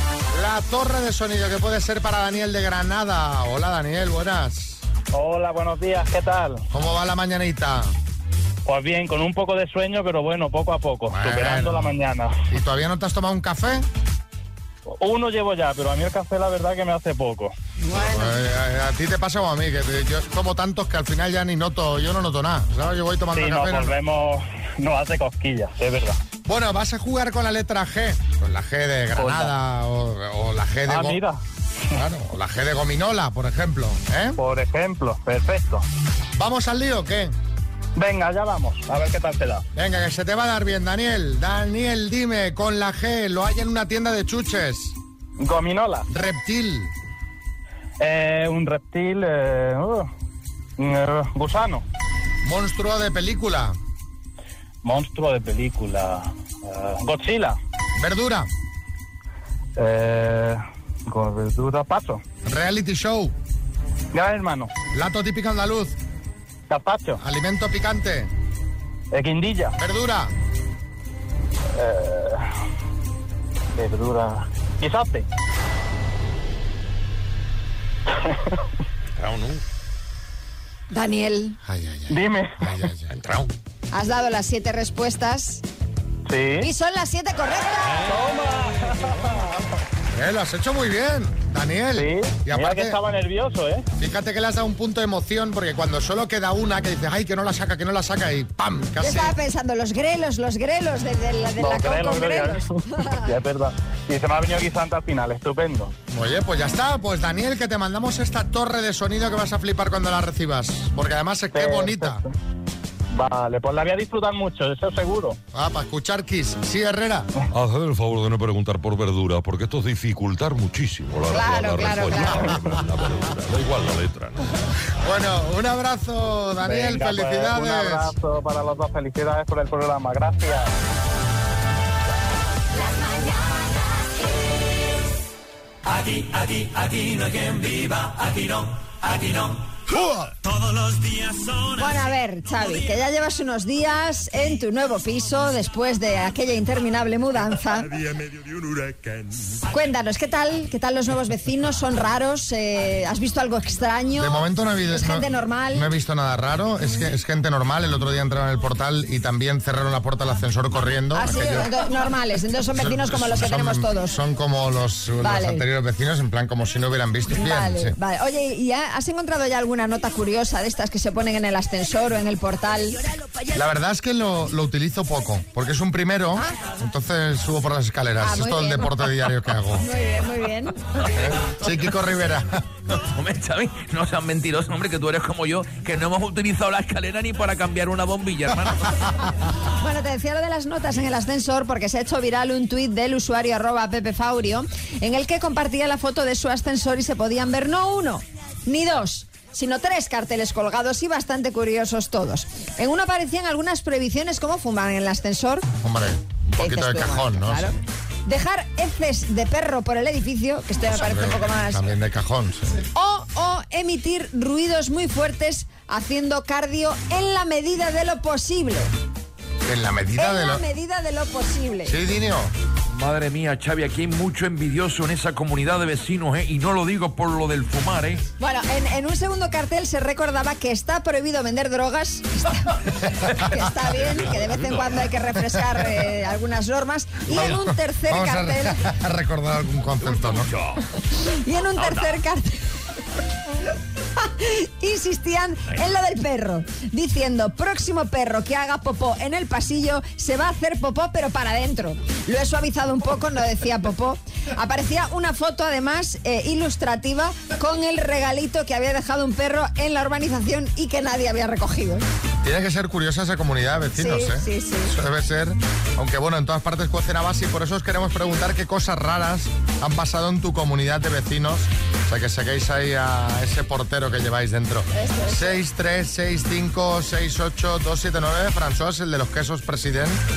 La torre de sonido que puede ser para Daniel de Granada. Hola Daniel, buenas. Hola, buenos días, ¿qué tal? ¿Cómo va la mañanita? Pues bien, con un poco de sueño, pero bueno, poco a poco, Bueno. superando la mañana. ¿Y todavía no te has tomado un café? Uno llevo ya, pero a mí el café la verdad que me hace poco. Eh, a- a, ti te pasa como a mí, que te- yo como tantos que al final ya ni noto, yo no noto nada. ¿sabes? Yo voy tomando Sí, café. nos no- volvemos, nos hace cosquillas, es verdad. Bueno, vas a jugar con la letra G. Con la G de Granada o, o la G de... Pues Ah, go- mira, Claro, o la G de Gominola, por ejemplo. ¿eh? por ejemplo, perfecto. ¿Vamos al lío o qué? Venga, ya vamos, a ver qué tal te da. Venga, que se te va a dar bien, Daniel. Daniel, dime, con la G, lo hay en una tienda de chuches. Gominola, Reptil, eh, un reptil, eh, uh, eh, gusano, monstruo de película, monstruo de película, eh, Godzilla, verdura, eh, con verdura, paso, reality show, gran hermano, plato típico andaluz, Gazpacho. Alimento picante. Quindilla. Verdura. verdura. Guisante. Entrao, ¿no? Daniel, Dime. Entrao. has dado las siete respuestas Sí. y son las siete correctas. Eh, lo has hecho muy bien, Daniel. Sí. Y Mira aparte, que estaba nervioso, ¿eh? fíjate que le has dado un punto de emoción porque cuando solo queda una que dices, ay, que no la saca, que no la saca y ¡pam! Yo Casi. estaba pensando, los grelos, los grelos, desde la, de No, la con- creo, con creo que- grelos. Ya es verdad. Y se me ha venido guisante al final, estupendo. Oye, pues ya está. Pues Daniel, que te mandamos esta torre de sonido que vas a flipar cuando la recibas. Porque además es que Perfecto. bonita. Vale, pues la voy a disfrutar mucho, eso seguro. Ah, para escuchar Kiss. Sí, Herrera. Haced el favor de no preguntar por verdura, porque esto es dificultar muchísimo la, Claro, la- la claro, respuesta. claro. La verdura, da igual la letra, ¿no? Bueno, un abrazo, Daniel. Venga, pues, felicidades. un abrazo para los dos, felicidades por el programa, gracias. Bueno, a ver, Xavi, que ya llevas unos días en tu nuevo piso después de aquella interminable mudanza. Cuéntanos, ¿qué tal? ¿Qué tal los nuevos vecinos? ¿Son raros? Eh, ¿Has visto algo extraño? De momento no he, vi- ¿Es no- gente normal? no he visto nada raro. Es, que, es gente normal. El otro día entraron en el portal y también cerraron la puerta del ascensor corriendo. Ah, sí, Aquello- ento- normales. Entonces son vecinos como los que Son- tenemos todos. Son como los, los Vale. anteriores vecinos, en plan como si no hubieran visto. Bien, Vale, sí. vale. Oye, ¿y ha- has encontrado ya alguna nota curiosa de estas que se ponen en el ascensor o en el portal? La verdad es que lo, lo utilizo poco, porque es un primero, entonces subo por las escaleras. Ah, es muy todo el bien. deporte diario que hago. Muy bien, muy bien. Sí, Kiko Rivera. Hombre, Xavi, no seas mentiroso, hombre, que tú eres como yo, que no hemos utilizado la escalera ni para cambiar una bombilla, hermano. Bueno, te decía lo de las notas en el ascensor porque se ha hecho viral un tuit del usuario arroba pepefaurio en el que compartía la foto de su ascensor y se podían ver no uno, ni dos sino tres carteles colgados y bastante curiosos todos. En uno aparecían algunas prohibiciones como fumar en el ascensor, Hombre, un poquito Dices de tú, cajón, ¿no? claro. Dejar heces de perro por el edificio, que esto me parece un poco más. También de cajón, sí. O, o emitir ruidos muy fuertes haciendo cardio en la medida de lo posible. En la medida En de la lo... medida de lo posible. Sí, Dinio. Madre mía, Xavi, aquí hay mucho envidioso en esa comunidad de vecinos, ¿eh? Y no lo digo por lo del fumar, ¿eh? Bueno, en, en un segundo cartel se recordaba que está prohibido vender drogas, que está, que está bien, que de vez en cuando hay que refrescar eh, algunas normas. Y en un tercer Vamos a, cartel, re- a recordar algún concepto, ¿no? y en un tercer cartel insistían en lo del perro, diciendo, próximo perro que haga popó en el pasillo se va a hacer popó pero para adentro. Lo he suavizado un poco, no decía popó. Aparecía una foto además eh, ilustrativa con el regalito que había dejado un perro en la urbanización y que nadie había recogido. Tiene que ser curiosa esa comunidad de vecinos, Sí, sí, ¿eh? sí. Eso debe ser. Aunque bueno, en todas partes cuecen a base y por eso os queremos preguntar qué cosas raras han pasado en tu comunidad de vecinos. O sea, que saquéis ahí a ese portero que lleváis dentro. 6, 3, 6, 5, 6, 8, 2, 7, 9. François, el de los quesos, presidente.